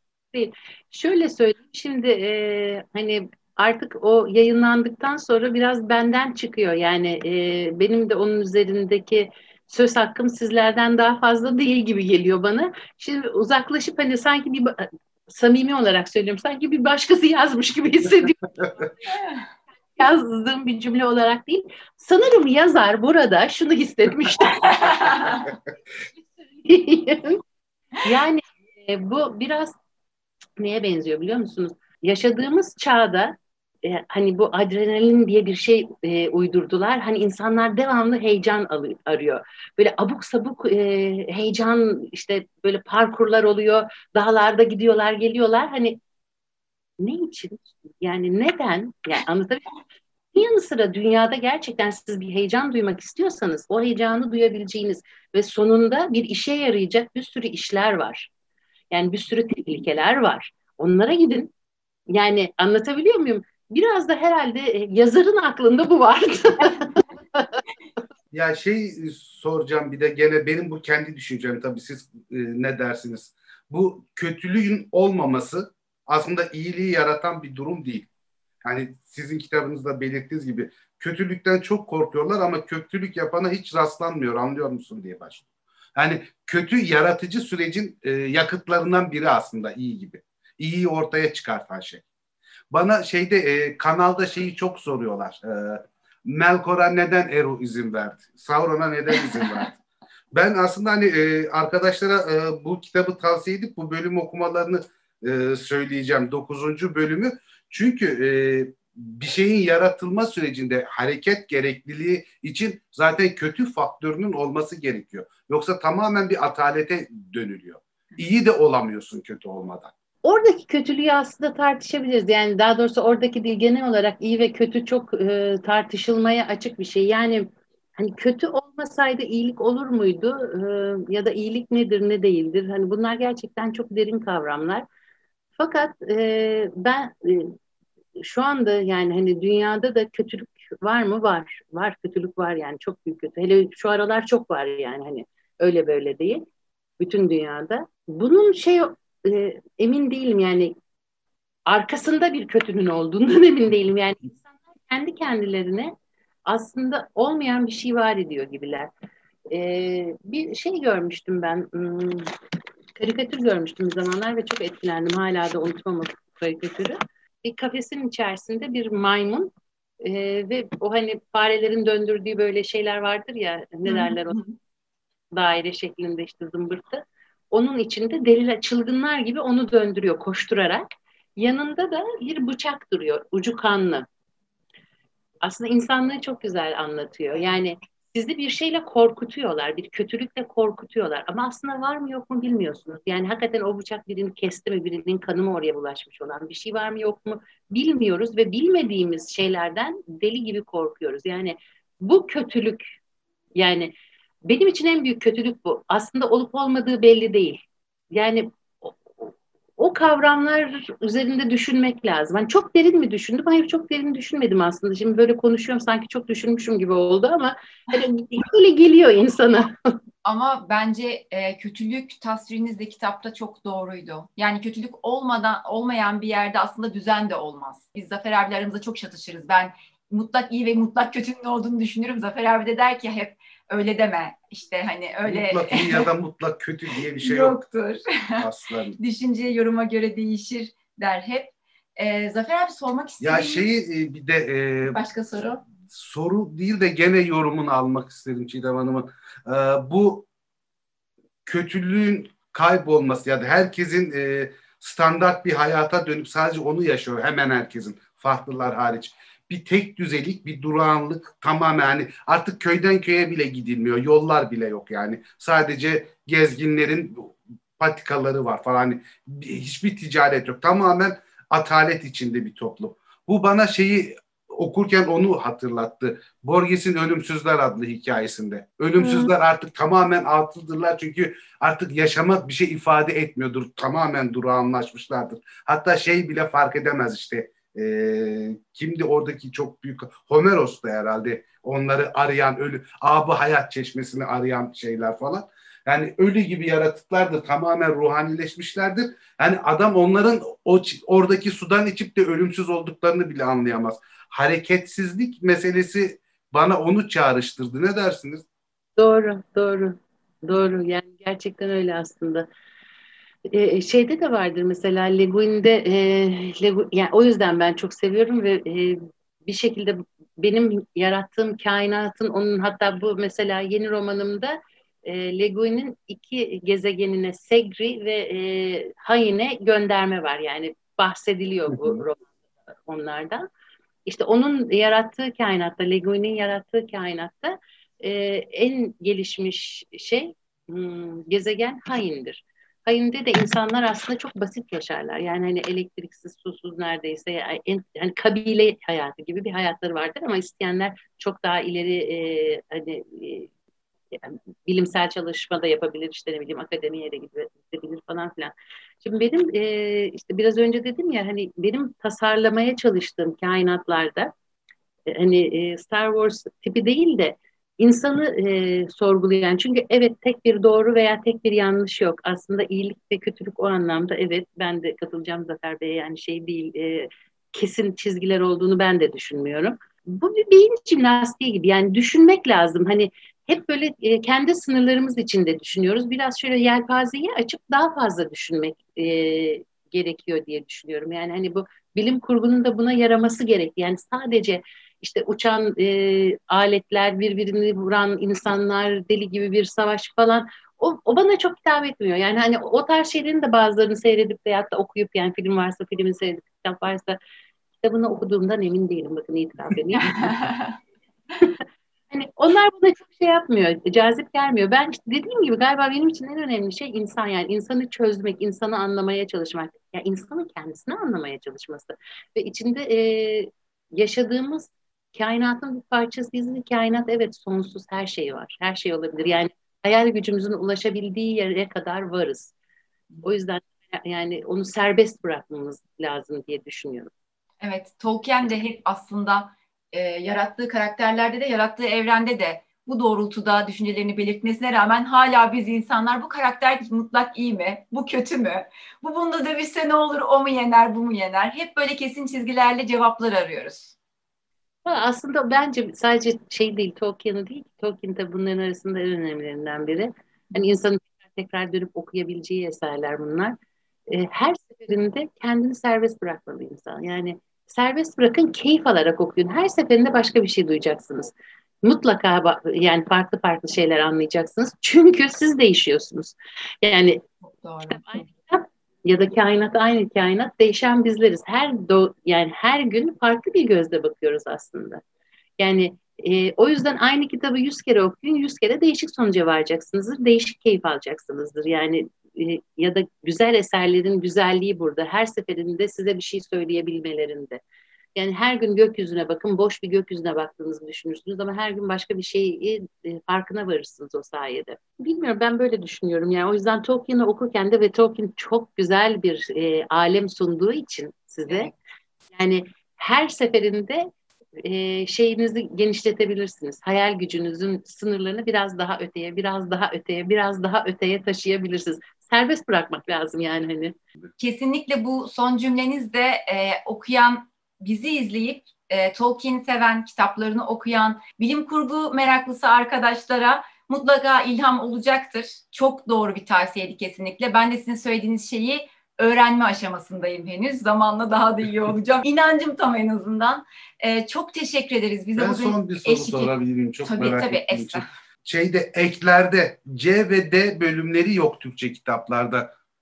Şöyle söyleyeyim. Şimdi e, hani artık o yayınlandıktan sonra biraz benden çıkıyor. Yani e, benim de onun üzerindeki söz hakkım sizlerden daha fazla değil gibi geliyor bana. Şimdi uzaklaşıp hani sanki bir samimi olarak söylüyorum. Sanki bir başkası yazmış gibi hissediyorum. Yazdığım bir cümle olarak değil. Sanırım yazar burada şunu hissetmiştir. yani e, bu biraz neye benziyor biliyor musunuz? Yaşadığımız çağda e, hani bu adrenalin diye bir şey e, uydurdular. Hani insanlar devamlı heyecan arıyor. Böyle abuk sabuk e, heyecan işte böyle parkurlar oluyor. Dağlarda gidiyorlar, geliyorlar. Hani ne için? Yani neden? Yani anlatabiliyor muyum? yanı sıra dünyada gerçekten siz bir heyecan duymak istiyorsanız o heyecanı duyabileceğiniz ve sonunda bir işe yarayacak bir sürü işler var. Yani bir sürü tehlikeler var. Onlara gidin. Yani anlatabiliyor muyum? Biraz da herhalde e, yazarın aklında bu vardı. ya şey soracağım bir de gene benim bu kendi düşüncem tabii siz e, ne dersiniz? Bu kötülüğün olmaması aslında iyiliği yaratan bir durum değil. Yani sizin kitabınızda belirttiğiniz gibi kötülükten çok korkuyorlar ama kötülük yapana hiç rastlanmıyor anlıyor musun diye başlıyor. Yani kötü yaratıcı sürecin e, yakıtlarından biri aslında iyi gibi. İyiyi ortaya çıkartan şey. Bana şeyde e, kanalda şeyi çok soruyorlar. E, Melkor'a neden Eru izin verdi? Sauron'a neden izin verdi? Ben aslında hani e, arkadaşlara e, bu kitabı tavsiye edip bu bölüm okumalarını e, söyleyeceğim. Dokuzuncu bölümü. Çünkü e, bir şeyin yaratılma sürecinde hareket gerekliliği için zaten kötü faktörünün olması gerekiyor. Yoksa tamamen bir atalete dönülüyor. İyi de olamıyorsun kötü olmadan. Oradaki kötülüğü aslında tartışabiliriz. Yani daha doğrusu oradaki dil genel olarak iyi ve kötü çok e, tartışılmaya açık bir şey. Yani hani kötü olmasaydı iyilik olur muydu? E, ya da iyilik nedir ne değildir? Hani bunlar gerçekten çok derin kavramlar. Fakat e, ben e, şu anda yani hani dünyada da kötülük var mı? Var. Var kötülük var yani çok büyük kötü. Hele şu aralar çok var yani hani öyle böyle değil. Bütün dünyada. Bunun şey e, emin değilim yani arkasında bir kötünün olduğundan emin değilim. Yani insanlar kendi kendilerine aslında olmayan bir şey var ediyor gibiler. Ee, bir şey görmüştüm ben. Karikatür görmüştüm zamanlar ve çok etkilendim. Hala da unutmam o karikatürü. Bir kafesin içerisinde bir maymun e, ve o hani farelerin döndürdüğü böyle şeyler vardır ya ne derler o daire şeklinde işte zımbırtı. Onun içinde deliler çılgınlar gibi onu döndürüyor koşturarak. Yanında da bir bıçak duruyor ucu kanlı. Aslında insanlığı çok güzel anlatıyor. Yani sizi bir şeyle korkutuyorlar, bir kötülükle korkutuyorlar. Ama aslında var mı yok mu bilmiyorsunuz. Yani hakikaten o bıçak birini kesti mi, birinin kanı mı oraya bulaşmış olan bir şey var mı yok mu bilmiyoruz ve bilmediğimiz şeylerden deli gibi korkuyoruz. Yani bu kötülük yani benim için en büyük kötülük bu. Aslında olup olmadığı belli değil. Yani o kavramlar üzerinde düşünmek lazım. Hani çok derin mi düşündüm? Hayır çok derin düşünmedim aslında. Şimdi böyle konuşuyorum sanki çok düşünmüşüm gibi oldu ama hani böyle geliyor insana. Ama bence e, kötülük tasviriniz de kitapta çok doğruydu. Yani kötülük olmadan olmayan bir yerde aslında düzen de olmaz. Biz Zafer abiyle aramızda çok çatışırız. Ben mutlak iyi ve mutlak kötünün olduğunu düşünürüm. Zafer abi de der ki hep öyle deme. İşte hani öyle mutlak iyi ya da mutlak kötü diye bir şey yoktur. Aslan. Düşünce yoruma göre değişir der hep. Ee, Zafer abi sormak istedim. Ya şeyi e, bir de e, başka soru. Soru değil de gene yorumunu almak isterim Çiğdem Hanım'ın. Ee, bu kötülüğün kaybolması ya da herkesin e, standart bir hayata dönüp sadece onu yaşıyor hemen herkesin farklılar hariç bir tek düzelik, bir durağanlık tamamen hani artık köyden köye bile gidilmiyor. Yollar bile yok yani. Sadece gezginlerin patikaları var falan. Hani hiçbir ticaret yok. Tamamen atalet içinde bir toplum. Bu bana şeyi okurken onu hatırlattı. Borges'in Ölümsüzler adlı hikayesinde. Ölümsüzler hmm. artık tamamen atıldırlar çünkü artık yaşamak bir şey ifade etmiyordur. Tamamen durağanlaşmışlardır. Hatta şey bile fark edemez işte e, kimdi oradaki çok büyük Homeros da herhalde onları arayan ölü abı hayat çeşmesini arayan şeyler falan. Yani ölü gibi yaratıklardır. Tamamen ruhanileşmişlerdir. Yani adam onların o oradaki sudan içip de ölümsüz olduklarını bile anlayamaz. Hareketsizlik meselesi bana onu çağrıştırdı. Ne dersiniz? Doğru, doğru. Doğru. Yani gerçekten öyle aslında. Ee, şeyde de vardır mesela Le Guin'de e, Le, yani o yüzden ben çok seviyorum ve e, bir şekilde benim yarattığım kainatın onun hatta bu mesela yeni romanımda e, Le Guin'in iki gezegenine Segri ve e, Hayine gönderme var. Yani bahsediliyor bu romanda onlardan. İşte onun yarattığı kainatta, Le Guin'in yarattığı kainatta e, en gelişmiş şey hmm, gezegen Hayin'dir. Hayin'de de insanlar aslında çok basit yaşarlar. Yani hani elektriksiz, susuz neredeyse yani, yani kabile hayatı gibi bir hayatları vardır ama isteyenler çok daha ileri e, hani e, yani bilimsel çalışma da yapabilir işte ne bileyim akademiye de gidebilir falan filan. Şimdi benim e, işte biraz önce dedim ya hani benim tasarlamaya çalıştığım kainatlarda e, hani e, Star Wars tipi değil de insanı e, sorgulayan çünkü evet tek bir doğru veya tek bir yanlış yok. Aslında iyilik ve kötülük o anlamda evet ben de katılacağım Zafer Bey'e yani şey değil e, kesin çizgiler olduğunu ben de düşünmüyorum. Bu bir beyin jimnastiği gibi yani düşünmek lazım. Hani hep böyle e, kendi sınırlarımız içinde düşünüyoruz. Biraz şöyle yelpazeyi açıp daha fazla düşünmek e, gerekiyor diye düşünüyorum. Yani hani bu bilim kurgunun da buna yaraması gerek yani sadece işte uçan e, aletler, birbirini vuran insanlar, deli gibi bir savaş falan o, o bana çok hitap etmiyor. Yani hani o tarz şeylerin de bazılarını seyredip veyahut da okuyup yani film varsa filmi seyredip kitap varsa kitabını okuduğumdan emin değilim. Bakın itiraf edeyim. hani onlar bana çok şey yapmıyor, cazip gelmiyor. Ben dediğim gibi galiba benim için en önemli şey insan yani insanı çözmek, insanı anlamaya çalışmak. Yani insanın kendisini anlamaya çalışması ve içinde e, yaşadığımız kainatın bir parçasıyız ve kainat evet sonsuz her şey var. Her şey olabilir. Yani hayal gücümüzün ulaşabildiği yere kadar varız. O yüzden yani onu serbest bırakmamız lazım diye düşünüyorum. Evet, Tolkien de hep aslında e, yarattığı karakterlerde de yarattığı evrende de bu doğrultuda düşüncelerini belirtmesine rağmen hala biz insanlar bu karakter mutlak iyi mi? Bu kötü mü? Bu bunda dövüşse ne olur? O mu yener? Bu mu yener? Hep böyle kesin çizgilerle cevaplar arıyoruz. Aslında bence sadece şey değil, Tolkien'i değil, Tolkien de bunların arasında en önemlilerinden biri. Hani insanın tekrar, tekrar dönüp okuyabileceği eserler bunlar. Ee, her seferinde kendini serbest bırakmalı insan. Yani serbest bırakın, keyif alarak okuyun. Her seferinde başka bir şey duyacaksınız. Mutlaka yani farklı farklı şeyler anlayacaksınız. Çünkü siz değişiyorsunuz. Yani Doğru. kitap aynı ya da kainat aynı kainat değişen bizleriz. Her do yani her gün farklı bir gözle bakıyoruz aslında. Yani e, o yüzden aynı kitabı yüz kere okuyun, yüz kere değişik sonuca varacaksınızdır, değişik keyif alacaksınızdır. Yani e, ya da güzel eserlerin güzelliği burada. Her seferinde size bir şey söyleyebilmelerinde. Yani her gün gökyüzüne bakın, boş bir gökyüzüne baktığınızı düşünürsünüz ama her gün başka bir şeyi e, farkına varırsınız o sayede. Bilmiyorum ben böyle düşünüyorum yani o yüzden Tolkien'i okurken de ve Tolkien çok güzel bir e, alem sunduğu için size yani her seferinde e, şeyinizi genişletebilirsiniz. Hayal gücünüzün sınırlarını biraz daha öteye, biraz daha öteye, biraz daha öteye taşıyabilirsiniz. Serbest bırakmak lazım yani hani. Kesinlikle bu son cümleniz de e, okuyan bizi izleyip e, Tolkien'i seven, kitaplarını okuyan, bilim kurgu meraklısı arkadaşlara mutlaka ilham olacaktır. Çok doğru bir tavsiyeydi kesinlikle. Ben de sizin söylediğiniz şeyi öğrenme aşamasındayım henüz. Zamanla daha da iyi olacağım. İnancım tam en azından. Ee, çok teşekkür ederiz. Bize ben bugün son bir soru eşlik... sorabilirim. Çok tabii, merak tabii, ettiğim için. Şeyde eklerde C ve D bölümleri yok Türkçe kitaplarda.